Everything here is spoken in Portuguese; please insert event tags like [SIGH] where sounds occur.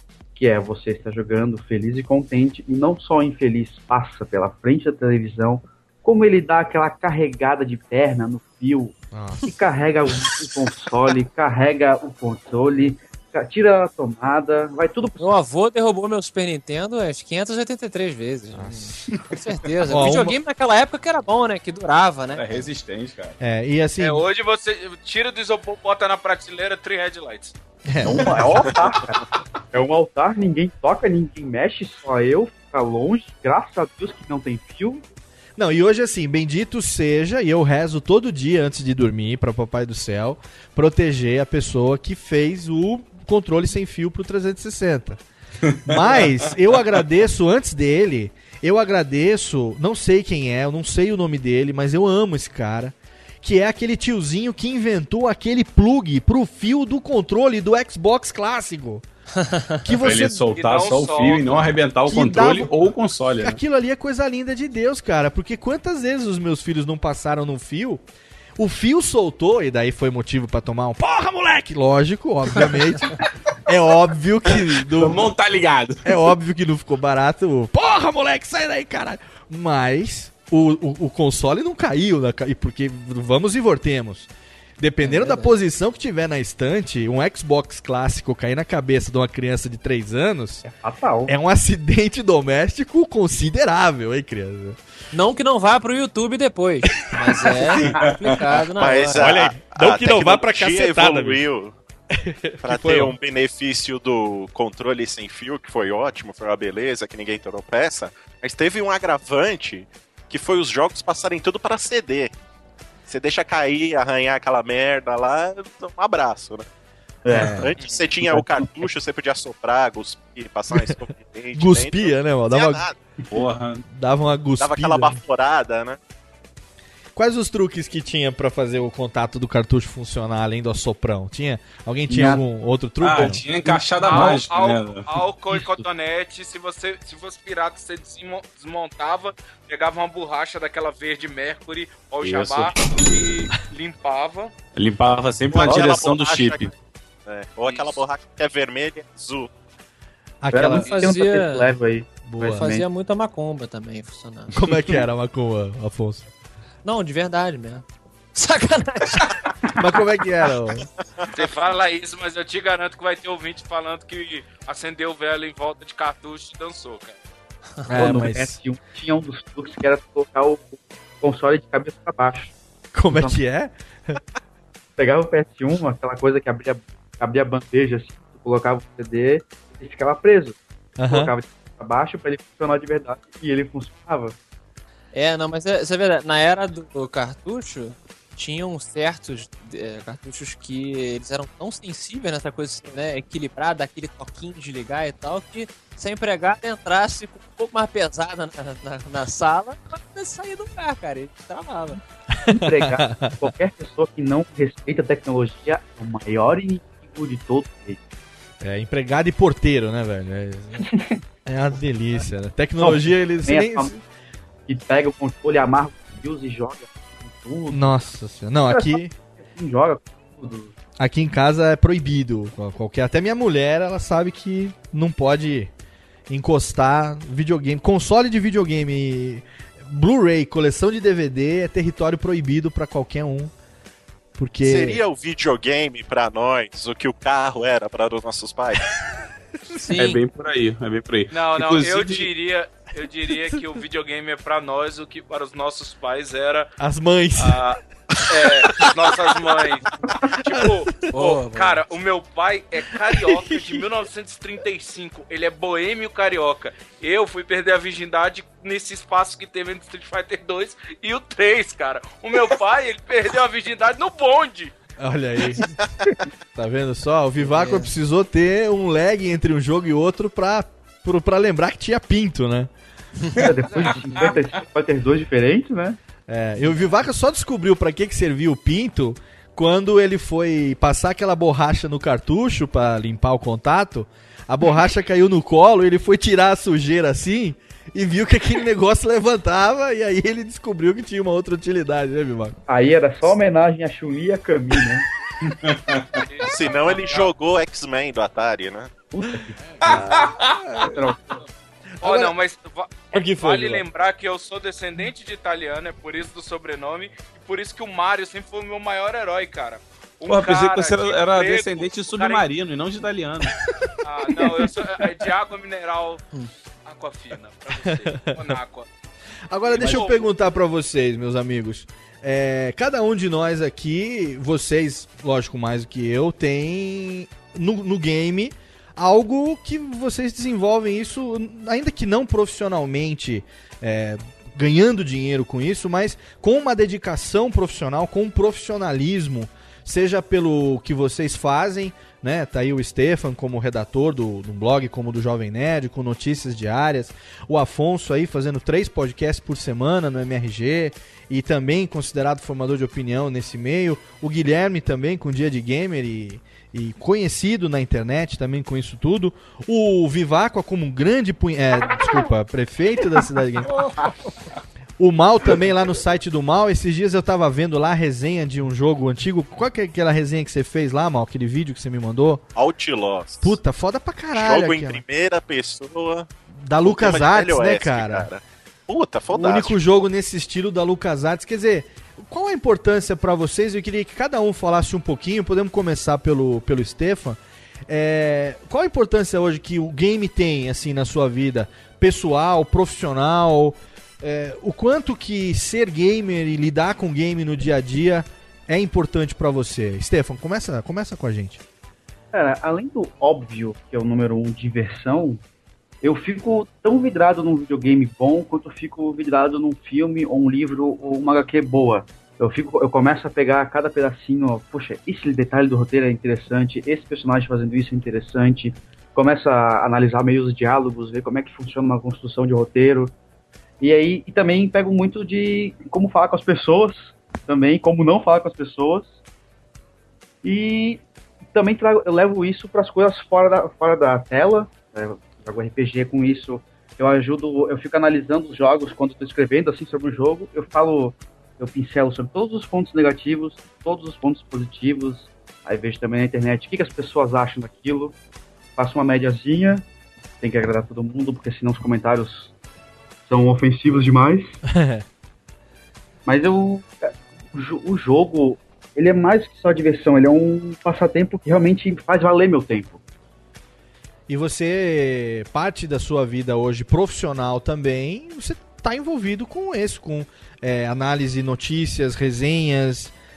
Que é você estar jogando feliz e contente, e não só infeliz passa pela frente da televisão, como ele dá aquela carregada de perna no fio, Nossa. e carrega o, o console, [LAUGHS] carrega o controle, ca- tira a tomada, vai tudo pro Meu avô derrubou meu Super Nintendo umas 583 vezes. Com certeza. [LAUGHS] Ó, Videogame naquela época que era bom, né? Que durava, né? É resistente, cara. É, e assim... É, hoje você tira do isopor, bota na prateleira, three headlights. É um, é um altar, cara. É um altar, ninguém toca, ninguém mexe, só eu, fica longe. Graças a Deus que não tem fio. Não, e hoje assim, bendito seja, e eu rezo todo dia antes de dormir para Papai do Céu proteger a pessoa que fez o controle sem fio pro 360. Mas eu agradeço antes dele, eu agradeço, não sei quem é, eu não sei o nome dele, mas eu amo esse cara, que é aquele tiozinho que inventou aquele plug pro fio do controle do Xbox clássico. [LAUGHS] Que Pra você ele soltar só o fio e não arrebentar o controle dava- ou o console, né? Aquilo ali é coisa linda de Deus, cara. Porque quantas vezes os meus filhos não passaram no fio? O fio soltou e daí foi motivo pra tomar um porra, moleque! Lógico, obviamente. [LAUGHS] é óbvio que. Não, não tá ligado. É óbvio que não ficou barato. Porra, moleque, sai daí, caralho! Mas o, o, o console não caiu, na e porque vamos e voltemos. Dependendo da posição que tiver na estante, um Xbox clássico cair na cabeça de uma criança de 3 anos Fatal. é um acidente doméstico considerável, hein, criança? Não que não vá pro YouTube depois. Mas é [LAUGHS] complicado na Mas hora. a, Olha aí, não que não vá pra cacetada, evoluiu [LAUGHS] pra Que foi, ter um benefício do controle sem fio, que foi ótimo, foi uma beleza, que ninguém tropeça. Mas teve um agravante que foi os jogos passarem tudo para CD. Você deixa cair, arranhar aquela merda lá, um abraço, né? É. Antes você tinha o cartucho, você podia soprar, cuspir, passar uma escova de dente [LAUGHS] Guspia, né, mano? Não tinha Dava, nada. Porra. dava uma guspida. Dava aquela baforada, né? Quais os truques que tinha pra fazer o contato do cartucho funcionar além do assoprão? Tinha? Alguém tinha Nada. algum outro truque? Ah, Não? tinha encaixada mágica, álcool, né? álcool e cotonete. Se você se fosse pirata, você desmo- desmontava, pegava uma borracha daquela verde Mercury ou Isso. jabá e limpava. Limpava sempre Ou na direção do chip. É, ou aquela borracha que é vermelha azul. Aquela Eu fazia, Leva aí. Boa. fazia muita macumba também funcionando. Como é que era a [LAUGHS] macumba, Afonso? Não, de verdade mesmo. [LAUGHS] Sacanagem. Mas como é que era? ó? Você fala isso, mas eu te garanto que vai ter ouvinte falando que acendeu vela em volta de cartucho e dançou, cara. É, Pô, no mas PS1 tinha um dos truques que era colocar o console de cabeça pra baixo. como é que é? [LAUGHS] Pegava o PS1, aquela coisa que abria, abria bandeja, assim, tu colocava o CD e ficava preso. Colocava de cabeça pra baixo pra ele funcionar de verdade. E ele funcionava. É, não, mas é, isso é verdade. Na era do, cartucho, tinham certos é, cartuchos que eles eram tão sensíveis nessa coisa, assim, né? Equilibrar, dar aquele toquinho de ligar e tal, que se a empregada entrasse com um pouco mais pesada na, na, na sala, ela sair do lugar, cara. Ele travava. Empregar qualquer pessoa que não respeita a tecnologia é o maior inimigo de todos eles. É, empregado e porteiro, né, velho? É, [LAUGHS] é uma delícia, né? Tecnologia, eles... Nem que pega o controle, amarra os fios e joga com tudo. Nossa senhora. Não, aqui... Assim, joga com tudo. Aqui em casa é proibido. Qualquer, até minha mulher, ela sabe que não pode encostar videogame, console de videogame, Blu-ray, coleção de DVD é território proibido pra qualquer um. Porque Seria o videogame pra nós o que o carro era para os nossos pais? [LAUGHS] Sim. É bem por aí, é bem por aí. Não, não, Inclusive- eu diria, eu diria que o videogame é pra nós o que para os nossos pais era as mães. a é, as nossas mães. Tipo, Boa, boa. cara, o meu pai é carioca de 1935. Ele é boêmio carioca. Eu fui perder a virgindade nesse espaço que teve entre Street Fighter 2 e o 3, cara. O meu pai, ele perdeu a virgindade no bonde. Olha aí. tá vendo só? O Vivaco precisou ter um lag entre um jogo e outro pra, pro- pra lembrar que tinha pinto, né? É, depois de 50 Street Fighter 2 diferentes, né? É, e o Vivaca só descobriu pra que que servia o pinto quando ele foi passar aquela borracha no cartucho pra limpar o contato. A borracha caiu no colo, ele foi tirar a sujeira assim e viu que aquele negócio levantava e aí ele descobriu que tinha uma outra utilidade, né, Vivaca? Aí era só homenagem a Chun-Li e a Kami, né? [LAUGHS] Senão ele jogou X-Men do Atari, né? Ó, não, mas va- O que foi, vale lembrar que eu sou descendente de italiano, é por isso do sobrenome, e por isso que o Mario sempre foi o meu maior herói, cara. Um Porra, pensei que você era, de era emprego, descendente de um cara submarino e não de italiano. Ah, não, eu sou é de água mineral aquafina, pra você, Monaco. [LAUGHS] Agora deixa eu perguntar pra vocês, meus amigos. É, cada um de nós aqui, vocês, lógico, mais do que eu, tem no, no game algo que vocês desenvolvem isso, ainda que não profissionalmente, é, ganhando dinheiro com isso, mas com uma dedicação profissional, com um profissionalismo, seja pelo que vocês fazem, né? Tá aí o Stefan como redator do, do blog, como do Jovem Nerd, com notícias diárias. O Afonso aí fazendo três podcasts por semana no MRG e também considerado formador de opinião nesse meio. O Guilherme também com Dia de Gamer e, e conhecido na internet também com isso tudo. O Viváqua como um grande é, desculpa, prefeito da cidade de Gamer. [LAUGHS] O Mal também lá no site do Mal. Esses dias eu tava vendo lá a resenha de um jogo antigo. Qual que é aquela resenha que você fez lá, Mal? Aquele vídeo que você me mandou? Outlaws. Puta, foda pra caralho. Jogo em aquela. primeira pessoa. Da Lucas de Arts, né, Oeste, cara? Puta, O fodástico. único jogo nesse estilo da Lucas Arts. Quer dizer, qual a importância pra vocês? Eu queria que cada um falasse um pouquinho. Podemos começar pelo, pelo Stefan. É, qual a importância hoje que o game tem, assim, na sua vida? Pessoal, profissional? É, o quanto que ser gamer e lidar com game no dia a dia é importante pra você? Stefan, começa, começa com a gente. Cara, além do óbvio, que é o número um, diversão, eu fico tão vidrado num videogame bom quanto fico vidrado num filme ou um livro ou uma HQ boa. Eu, fico, eu começo a pegar cada pedacinho, poxa, esse detalhe do roteiro é interessante, esse personagem fazendo isso é interessante. Começo a analisar meio os diálogos, ver como é que funciona uma construção de roteiro. E aí e também pego muito de como falar com as pessoas, também, como não falar com as pessoas. E também trago, eu levo isso para as coisas fora da, fora da tela. né, jogo RPG com isso. Eu ajudo, eu fico analisando os jogos quando estou escrevendo assim sobre o jogo. Eu falo, eu pincelo sobre todos os pontos negativos, todos os pontos positivos. Aí vejo também na internet o que, que as pessoas acham daquilo. Faço uma médiazinha. Tem que agradar todo mundo, porque senão os comentários são ofensivos demais. [LAUGHS] Mas eu. O, jo- o jogo, ele é mais que só diversão, ele é um passatempo que realmente faz valer meu tempo. E você, parte da sua vida hoje profissional também, você tá envolvido com isso, com é, análise, notícias, resenhas.